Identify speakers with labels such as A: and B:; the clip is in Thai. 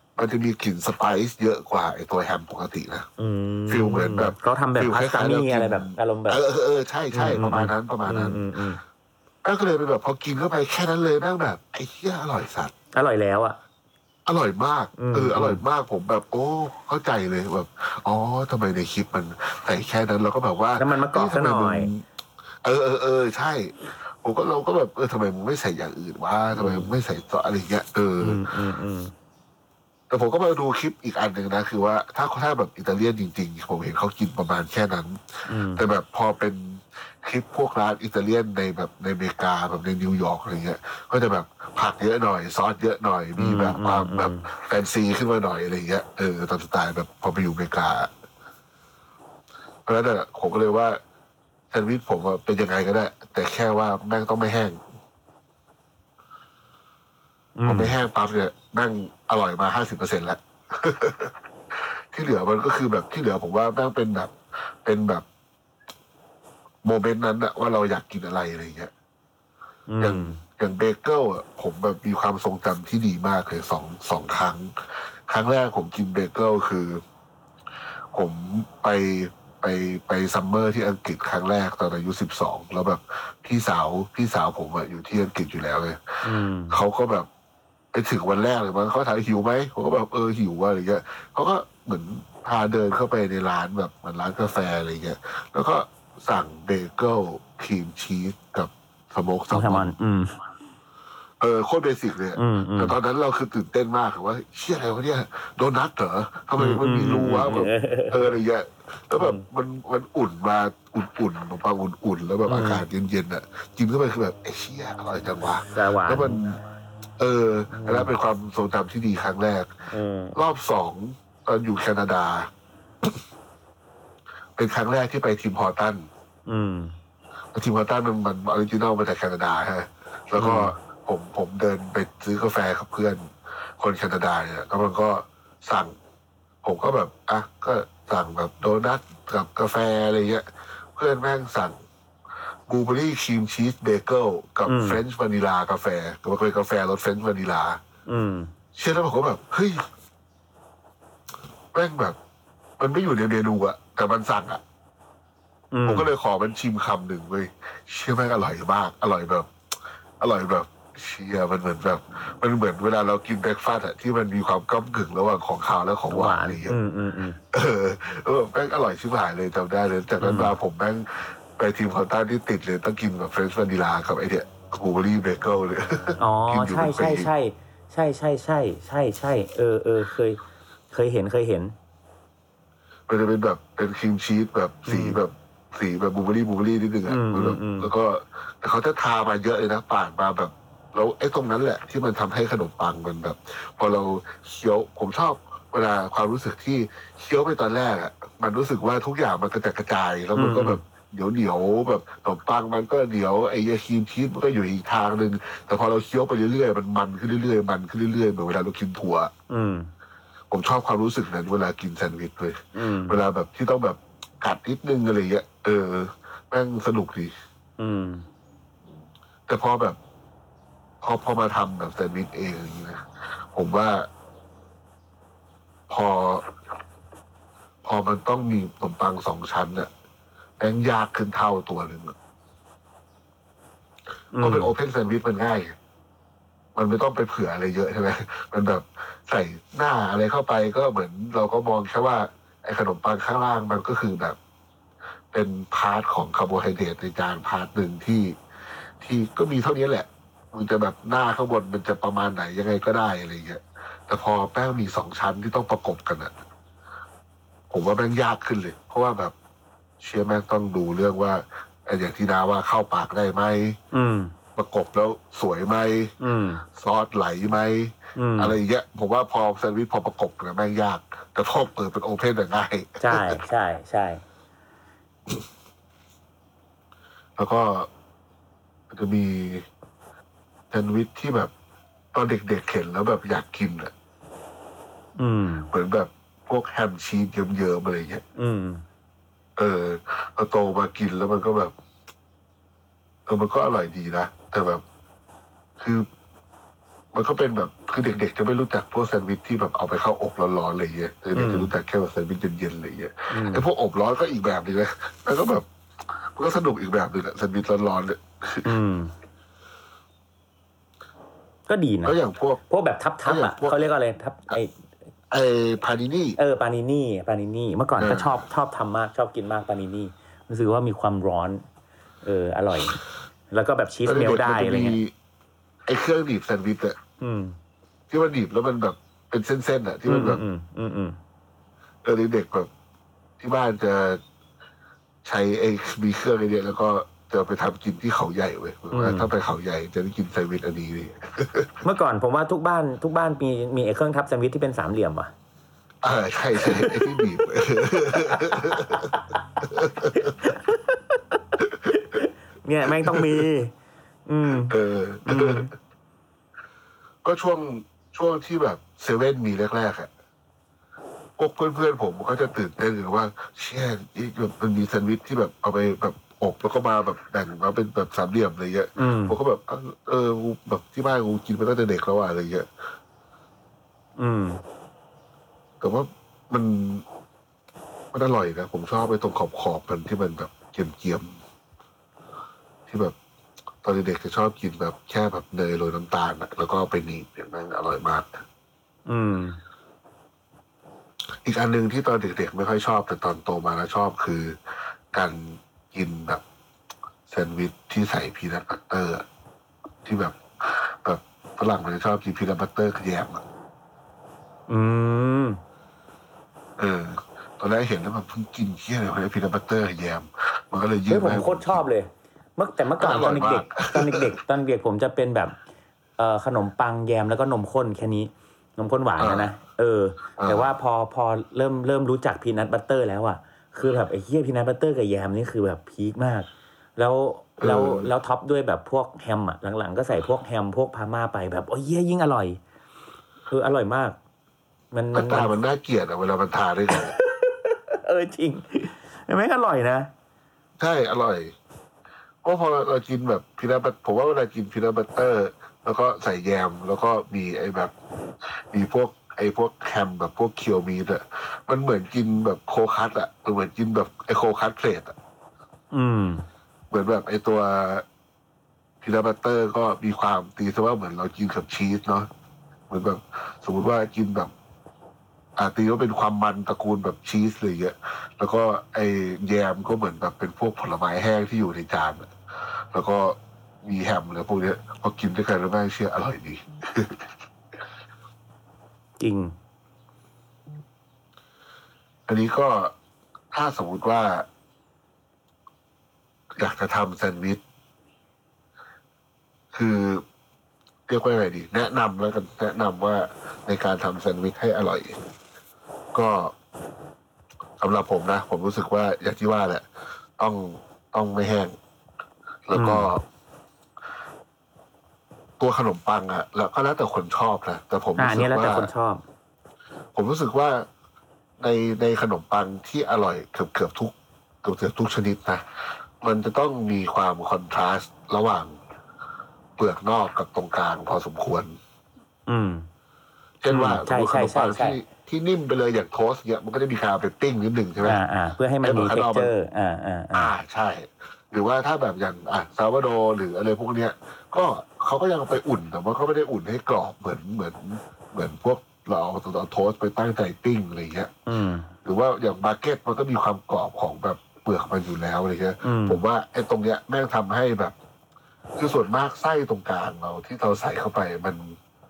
A: มันจะมีกลิ่นสไปซ์เยอะกว่าไอ้ตัวแฮมปกตินะ
B: อืม
A: ฟิลเหมือนแบบ
B: เขาทำแบบ
A: ฟิล
B: พา
A: ค
B: ส
A: ล้ายๆ
B: ต้า
A: เรา
B: มี
A: กิน
B: อะไรแบบอารมณ์แบบ
A: เออเออเออใช่ใช่ประมาณนั้นประมาณนั้น
B: อืมอืมอืม
A: แล้วก็เลยเป็นแบบพอกินเข้าไปแค่นั้นเลยแม่งแบบไอ้เหี้ยอร่อยสัตว์
B: อร่อยแล้วอ่ะ
A: อร่อยมาก
B: อืม
A: เอออร่อยมากผมแบบ โอ้เข้าใจเลยแบบอ๋อทำไมในคลิปมันแต่แค่นั้นเราก็แบบว่า
B: แล้วมันมากรอบ
A: เะ
B: ซะ
A: ทำ
B: ห
A: ไม
B: น่
A: มึง
B: อย
A: เออเออเออใช่ผมก็เราก็แบบเออทำไมมึงไม่ใส่อย่างอื่นวะทำไมมึงไม่ใส่ซอสอะไรเงี้ยเอออ
B: อืมอืมอืม
A: แต่ผมก็มาดูคลิปอีกอันหนึ่งนะ คือว่าถ้าถ้าแบบอิตาเลียนจริง ๆ ผมเห็นเขากินประมาณแค่นั้น
B: อืม
A: แต่แบบพอเป็นคลิปพวกร้านอิตาเลียนในแบบในอเมริกาแบบในนิวยอร์กอะไรเงี้ย ก็จะแบบผักเยอะหน่อย ซอสเยอะหน่อย มีแบบความแบบแฟนซีขึ้นมาหน่อยอะไรเงี้ยเออตามสไตล์แบบพอไปอยู่อเมริกา เพราะฉะนั้นอะผมก็เลยว่าแซนด์วิชผมอะเป็นยังไงก็ได้ แต่แค่ว่าแม่งต้องไม่แห้ง
B: อื
A: พอ
B: ม
A: ไม่แห้งปั๊บเนี่ยแม่งอร่อยมาห้าสิบเปอร์เซ็นต์แล้ว ที่เหลือมันก็คือแบบที่เหลือผมว่าแม่งเป็นแบบ เป็นแบบโมเมนต์นั้นอะว่าเราอยากกินอะไรอะไรเงี้ย
B: อื
A: อย่าง
B: ม
A: อย่างเบเกิลอะผมแบบมีความทรงจำที่ดีมากเลยสองสองครั้ง ครั้งแรกผมกินเบเกิลคือ ผมไปไปไปซัมเมอร์ที่อังกฤษครั้งแรกตอนอายุสิบสองแล้วแบบพี่สาวพี่สาวผมอะอยู่ที่อังกฤษอยู่แล้วเลย
B: อืม
A: เขาก็แบบไปถึงวันแรกเลยมั้งเขาถามหิวไหมผมก็แบบเออหิวว่าอะไรเงี้ยเขาก็เหมือนพาเดินเข้าไปในร้านแบบเหมือนร้านกาแฟอะไรเงี้ยแล้วก็สั่งเบเกิลครีมชีสกับสโมกแซ
B: ต้อ
A: ล
B: ง
A: ม
B: ทำ
A: อ
B: มัน นอืม
A: เออโคตรเบสิกเลยอะ
B: อืมอืม
A: แต่ตอนนั้นเราคือตื่นเต้นมากอะว่าเชี่ยอะไรวะเนี่ยโดนัทเหรอทำไมมันมีรูวะแบบเอออะไรเงี้ยแล้วแบบมันมันอุ่นมาอุ่นๆขนมปังอุ่นๆ แล้วแบบ
B: อืม
A: อากาศเย็นๆอ่ะกินเข้าไปคือแบบไอ้เชี่ยอร่อยจังวะ
B: แต่หวาน
A: แล้วมัน เอออันนั้นเป็นความทรงจำที่ดีครั้งแรก
B: อืม
A: รอบสองตอนอยู่แคนาดา เป็นครั้งแรกที่ไปทีมฮอตตัน
B: อืม
A: ทีมพาต้ามันมันออริจินอลมาจากแคนาดาฮะ แล้วก็
B: อืม
A: ผมผมเดินไปซื้อกาแฟกับเพื่อน คนแคนาดาเนี่ยแล้วมันก็สั่ง ผมก็แบบอ่ะก็สั่งแบบโดนัทกับกาแฟอะไรเงี้ย เพื่อนแม่งสั่งบลูเบอรี่ครีมชีสเบเกิลกับ
B: อืม
A: เฟรนช์วานิลากาแฟก็เป็นกาแฟรสเฟรนช์วานิลา
B: อืม
A: เชื่อแล้วผมก็แบบเฮ้ยแม่งแบบ มันไม่อยู่ในเมนูอะแต่มันสั่งอะ
B: อื
A: ผมก็เลยขอมันชิมคำหนึ่งเว้ยเชื่อแม่งอร่อยมาก อร่อยแบบ อร่อยแบบ เชี่ยมันเหมือนแบบ มันเหมือนเวลาเรากินเบรกฟาสต์อะที่มันมีความก้ากึ่งระหว่างของคาวและของหวาว
B: หาน
A: อะ
B: น
A: ไรอย่างเงี้ย
B: อืมอืมอืม
A: เออแล้วแบบแม่งอร่อยชิบหายเลยจำได้เลยจากนั้นมาผมแม่งไปทีมคอนต้าที่ติดเลยต้องกินแบบเฟรนช์วานิลากับไอเดียบลูเบอรี่เบเกิลเลย
B: อ๋อ
A: กินอยู่
B: ใช่
A: เป็
B: ใช่
A: นปี
B: ใช่ใช่ใช่ใช่ใช่ใช่เออเออเคย เคยเห็นเคยเห็น
A: มันจะเป็นแบบเป็นครีมชีสแบบสี
B: อืม
A: แบบสีแบบบลูเบอรี่บลูเบอรี่นิดนึงอ่ะ
B: อืม
A: มันแบบ
B: อืมอืม
A: แล้วก็แต่เขาจะทามาเยอะเลยนะปาดมาแบบ แล้วไอ้ตรงนั้นแหละที่มันทำให้ขนมปังมันแบบ พอเราเคี้ยวผมชอบเวลาความรู้สึกที่เคี้ยวไปตอนแรกอะมันรู้สึกว่าทุกอย่างมันกระจัดกระจาย แล้วมันก็
B: อืม
A: แบบเดี๋ยวเดี๋ยวๆแบบขนมปังมันก็เดี๋ยวไอ้ยาครีมชีสมันก็อยู่อีกทางหนึ่งแต่พอเราเคี้ยวไปเรื่อยๆมันมันขึ้นเรื่อยๆมันขึ้นเรื่อยๆเหมือนเวลาเรากินถั่ว
B: อืม
A: ผมชอบความรู้สึกนั้นเวลากินแซนด์วิชเลย
B: อืม
A: เวลาแบบที่ต้องแบบกัดนิดนึงอะไรเงี้ยเออแม่งสนุกดี
B: อืม
A: แต่พอแบบ พอพอมาทำแบบแซนด์วิชเองอย่างนี้นะผมว่า พอ พอมันต้องมีขนมปังสองชั้นอะแม่งยากขึ้นเท่าตัวหนึ่งอะเพราะเป็นโอเพนแซนด์วิชมันง่ายไงมันไม่ต้องไปเผื่ออะไรเยอะใช่ไหม มันแบบใส่หน้าอะไรเข้าไปก็เหมือนเราก็มองแค่ว่า ไอ้ขนมปังข้างล่างมันก็คือแบบ เป็นพาร์ทของคาร์โบไฮเดรตในจานพาร์ทหนึ่งที่ ที่ก็มีเท่านี้แหละ มันจะแบบหน้าข้างบนมันจะประมาณไหนยังไงก็ได้อะไรเงี้ย แต่พอแป้งมีสองชั้นที่ต้องประกบกันอะผมว่าแม่งยากขึ้นเลย เพราะว่าแบบเชียร์แม่งต้องดูเรื่องว่าไอ้อย่างที่นาว่าเข้าปากได้ไหม
B: อืม
A: ประกบแล้วสวยไหม
B: อืม
A: ซอสไหลไหม
B: อืม
A: อะไรเงี้ย ผมว่าพอแซนด์วิชพอประกบกันอะแม่งยาก แต่พอเปิดเป็นโอเพนอะง่าย
B: ใช่ใช่ใช่
A: แล้วก็จะมีแซนด์วิชที่แบบ ตอนเด็กๆเห็นแล้วแบบอยากกินอะ
B: อืม
A: เหมือนแบบพวกแฮมชีสเยิ้มๆอะไรเงี้ย
B: อืม
A: เออพอโตมากินแล้วมันก็แบบ เออ มันก็อร่อยดีนะ แต่แบบ คือ มันก็เป็นแบบ คือเด็กๆจะไม่รู้จักพวกแซนด์วิชที่แบบเอาไปเข้าอบร้อนๆอะไรเงี้ยเออเด็ก
B: อืม
A: จะรู้จักแค่ว่าแซนด์วิชเย็นๆอะไรเงี้ย
B: อืม
A: ไอ้พวกอบร้อนก็อีกแบบหนึงนะ แล้วก็แบบ มันก็สนุกอีกแบบหนึงแหละแซนด์วิชร้อนๆเนี่ย
B: อืม ก็ดีนะ
A: แล้วอย่างพวก
B: พวกแบบทับทับๆอ่ะ
A: พวก
B: เขาเรียกว่าอะไรทับไอ
A: ไอ้พานินี่
B: เออปานินี่ปานินี่ เมื่อก่อน
A: เออ
B: ก็ชอบชอบทำมากชอบกินมากปานินี่รู้สึกว่ามีความร้อน เออ อร่อย แล้วก็แบบชีส
A: ตอน
B: เม
A: เด็
B: ล
A: กๆ
B: ได้
A: มัน
B: อะ
A: จะ
B: ไร
A: มี
B: เงี้ย
A: ไอ้เครื่องหนีบแซนด์วิชอะ
B: อืม
A: ที่มันหนีบแล้วมันแบบเป็นเส้นๆอะที่
B: อื
A: มั
B: ม
A: นแบบ
B: อืมอืมอืม
A: เออเด็กๆแบบที่บ้านจะใช้ไอ้มีเครื่องไอเดียแล้วก็จะไปทำกินที่เขาใหญ่เว้ยแบบว่าถ้าไปเขาใหญ่จะได้กินไซวิชอันนี้นี่
B: เมื่อก่อนผมว่าทุกบ้านทุกบ้านมีมีไอเครื่องทับแซนด์วิชที่เป็นสามเหลี่ยมอ่ะ
A: อ่าใช่ใช่ไอ้ที่บีบ
B: เนี่ยแม่งต้องมี อืม
A: เอออ
B: ม
A: ก็ช่วงช่วงที่แบบเซเว่นมีแรกๆอะพวกเพื่อนๆผมก็จะตื่นเต้นหรือว่า เชี่ยนี่แบบมันมีแซนด์วิชที่แบบเอาไปแบบอบแล้วก็มาแบบแบ่งมาเป็นแบบสามเหลี่ยมอะไรเงี้ย
B: อืม
A: ผมก็แบบเอ้าเออกูแบบที่บ้านกูกินมาตั้งแต่เด็กแล้วอะอะไรเงี้ย
B: อืม
A: แต่ว่ามันมันอร่อยนะ ผมชอบไปตรงขอบขอบๆมันที่มันแบบเกียมๆที่แบบ ตอนเด็กๆจะชอบกินแบบแค่แบบเนยโรยน้ำตาลอะแล้วก็เอาไปหนีบเนี่ยแมันอร่อยมาก
B: อืม
A: อีกอันหนึ่งที่ตอนเด็กๆไม่ค่อยชอบ แต่ตอนโตมาแล้วชอบคือ การกินแบบแซนด์วิชที่ใส่พีนัทบัตเตอร์อะที่แบบ แบบฝรั่งมันจะชอบกินพีนัทบัตเตอร์กับแยมอะ
B: อืม
A: เออตอนแรกเห็นแล้วแบบเพิ่งกินเที่ยอะไรวะเลยพีนัทบัตเตอร์แยม มันก็เลยยื่
B: เฮ้
A: น
B: ยผ
A: มา
B: มโคตรชอบเลย เมื่อแต่เมื่อก่อ
A: อ
B: นต
A: ร่
B: อ
A: อน ย
B: เด็กๆตอนเด็กๆตอนเด็กผมจะเป็นแบบเอ่อขนมปังแยมแล้วก็นมข้นแค่นี้ นมข้นหวานนะนะเออ
A: อ่า
B: แต่ว่าพอพอเริ่มเริ่มรู้จักพีนัทบัตเตอร์แล้วอ่ะคือแบบไอ้เหี้ยพีนัทบัตเตอร์กับแยมนี่คือแบบพีคมาก แล้วแล้วแล้วท็อปด้วยแบบพวกแฮมอ่ะหลังๆ ก็ใส่พวกแฮมพวกพาม่าไปแบบโอ้ยเหี้ยยิ่งอร่อย คืออร่อยมาก มัน
A: มั
B: มัน น
A: ตามันน่าเกลียดอะเวลามันทาด้วยกัน
B: เออจริงแม่งอร่อยนะ
A: ใช่อร่อยเพราะพอเรากินแบบพีนัทบัตผมว่าเวลากินพีนัทบัตเตอร์ แล้วก็ใส่แยม แล้วก็มีไอ้แบบ มีพวก ไอ้พวกแฮมแบบพวกเคียวมีดอะมันเหมือนกินแบบโคคัสอะเหมือนกินแบบไอ้โคคัสเพลทอะ
B: อืม
A: เหมือนแบบไอ้ตัวพีนัทบัตเตอร์ก็มีความตีซะว่าเหมือนเรากินกับชีสเนาะเหมือนแบบ สมมติว่ากินแบบ อาตีว่าเป็นความมันตระกูลแบบชีสเลยเยอะ แล้วก็ไอแยมก็เหมือนแบบเป็นพวกผลไม้แห้งที่อยู่ในจานอะแล้วก็มีแฮมอะไรพวกเนี้ยพอกินด้วยกันแล้วแม่งเชื่ออร่อยดี
B: จริง
A: อันนี้ก็ถ้าสมมติว่า อยากจะทำแซนด์วิช คือ เรียกว่าอะไรดี แนะนำแล้วกันแนะนำว่าในการทำแซนด์วิชให้อร่อย ก็สำหรับผมนะ ผมรู้สึกว่าอย่างที่ว่าแหละ ต้องต้องไม่แห้ง แล้วก็ ตัวขนมปังอะแล้วก็แล้วแต่คนชอบนะแต่ผม
B: อ่า
A: รู้สึ
B: เนี่
A: ก
B: ยแล้วแต่
A: ว่า
B: คนชอบ
A: ผมรู้สึกว่าในในขนมปังที่อร่อยเกือบเกือบทุกเกือบเกือบทุกชนิดนะ มันจะต้องมีความคอนทราสต์ระหว่างเปลือกนอกกับตรงกลางพอสมควร
B: อืม
A: เช่นว่า
B: ใช่
A: ข
B: ใช่
A: นมปัง
B: ใช่ใช่
A: ที่ที่นิ่มไปเลยอย่างโทสต์เนี่ยมันก็จะมีคาเปปิ้งนิดหนึ่งใช่ไหม
B: อ่าอ่าเพื่อให้มันมี
A: ให้
B: เท็
A: มัน
B: กเจอร์อ่าอ่าอ่า
A: อ่าใช่ หรือว่าถ้าแบบอย่างอ่ะซาวาโดหรืออะไรพวกเนี้ย ก็เขาก็ยังเอาไปอุ่นแต่ว่าเขาไม่ได้อุ่นให้กรอบเหมือนเหมือนเหมือนพวกเราเอาเอาโทสต์ไปตั้งใจปิ้งอะไรอย่างเงี้ย
B: อืม
A: หรือว่าอย่างบาเก็ตมันก็มีความกรอบของแบบเปลือกมันอยู่แล้วอะไรเงี้ย
B: อืม
A: ผมว่าไอ้ตรงเนี้ยแม่งทำให้แบบ คือส่วนมากไส้ตรงกลางเราที่เราใส่เข้าไปมัน